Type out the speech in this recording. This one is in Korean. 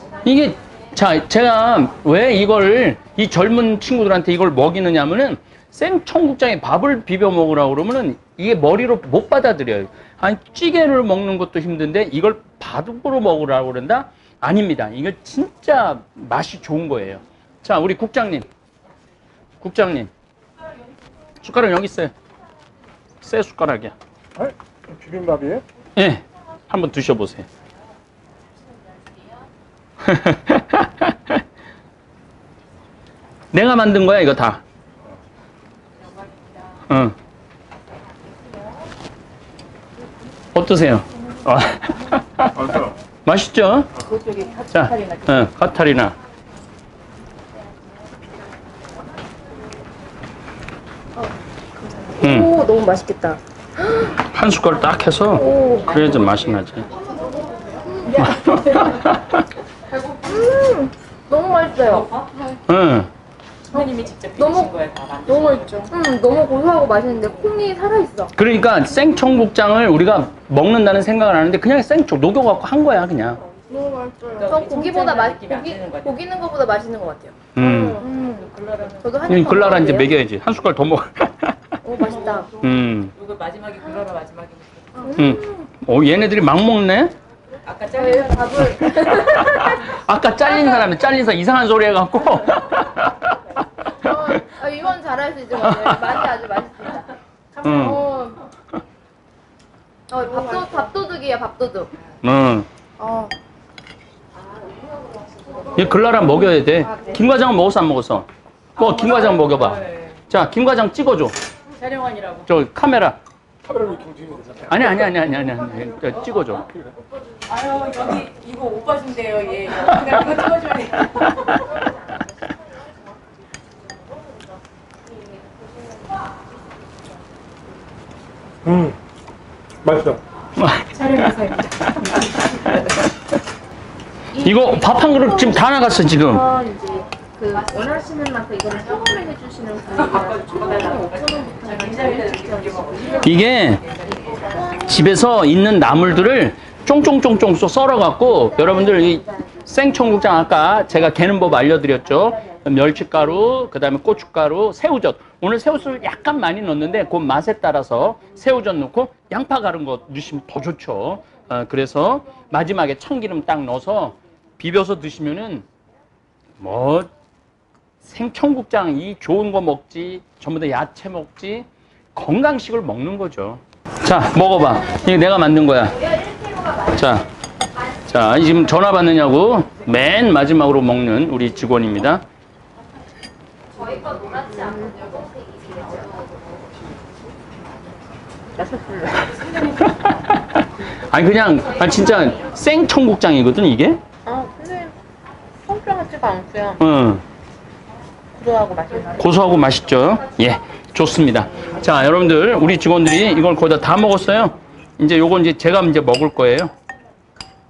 이게, 자, 제가 왜 이걸, 이 젊은 친구들한테 이걸 먹이느냐면은 생청국장에 밥을 비벼 먹으라고 그러면은 이게 머리로 못 받아들여요. 아니, 찌개를 먹는 것도 힘든데 이걸 밥으로 먹으라고 그런다? 아닙니다. 이거 진짜 맛이 좋은 거예요. 자, 우리 국장님. 국장님. 숟가락 여기 있어요. 새 숟가락이야. 아, 비빔밥이에요? 예. 한번 드셔보세요. 내가 만든 거야, 이거 다. 응. 어떠세요? 아, 맞아. 맛있죠? 자, 카타리나 응, 카타리나. 응, 오 너무 맛있겠다. 한 숟갈 딱 해서 그래야지 맛이 나지. 너무 맛있어요. 응. 선생님이 직접 너무- 거예요, 다 너무 맛있죠. 음, 너무 고소하고 맛있는데 콩이 살아있어. 그러니까 생청국장을 우리가 먹는다는 생각을 하는데 그냥 생청 녹여갖고 한 거야 그냥. 너무 맛있어요. 전 고기보다 맛 느낌이 안 고기 드는. 고기는 거보다 맛있는 것 같아요. 음. 음, 글라라는 저도 한. 글라라 이제 먹여야지 한 숟갈 더 먹어. 오 맛있다. 음. 이거 마지막에 글라라 마지막에 음. 어 얘네들이 막 먹네. 아까 잘린 밥을 아까 잘린 사람이 잘린 사람 이상한 소리 해갖고. 어, 아, 이건 잘할 수 있을 것 같아요. 맛이 아주 맛있습니다. 음. 어, 어 밥도 밥도둑이야 밥도둑. 응. 어. 얘 글라라 먹여야 돼. 김 과장은 먹었어 안 먹었어? 뭐 김 과장 먹여봐. 네. 자, 김 과장 찍어줘. 촬영하니라고. 저 카메라. 카메라로 경쟁이 되잖아요. 아니 아니 아니 아니 아니 아니. 저 찍어줘. 아유 여기 이거 오빠 준대요 얘. 그냥 이거 찍어줘야 돼. 음, 맛있어. 촬영해서 이거 밥 한 그릇 지금 다 나갔어 지금. 그 원하시는 만큼 이거를 선물을 해주시는 분이라 초등학생 5천 원부터 굉장히 이렇게 먹어. 이게 집에서 있는 나물들을 쫑쫑쫑쫑 썰어갖고 여러분들 이 생청국장 아까 제가 개는 법 알려드렸죠. 멸치가루, 그 다음에 고춧가루, 새우젓. 오늘 새우젓을 약간 많이 넣었는데 그 맛에 따라서 새우젓 넣고 양파 가른 거 넣으시면 더 좋죠. 어, 그래서 마지막에 참기름 딱 넣어서 비벼서 드시면은 뭐 생청국장 이 좋은 거 먹지 전부 다 야채 먹지 건강식을 먹는 거죠. 자 먹어봐. 이게 내가 만든 거야. 자, 자 지금 전화 받느냐고 맨 마지막으로 먹는 우리 직원입니다. 아니 그냥 아, 진짜 생청국장이거든 이게. 아 근데 성병 같지가 않고요. 응. 고소하고 맛있어요. 고소하고 맛있죠? 예, 좋습니다. 자, 여러분들, 우리 직원들이 이걸 거의 다, 다 먹었어요. 이제 요건 이제 제가 이제 먹을 거예요.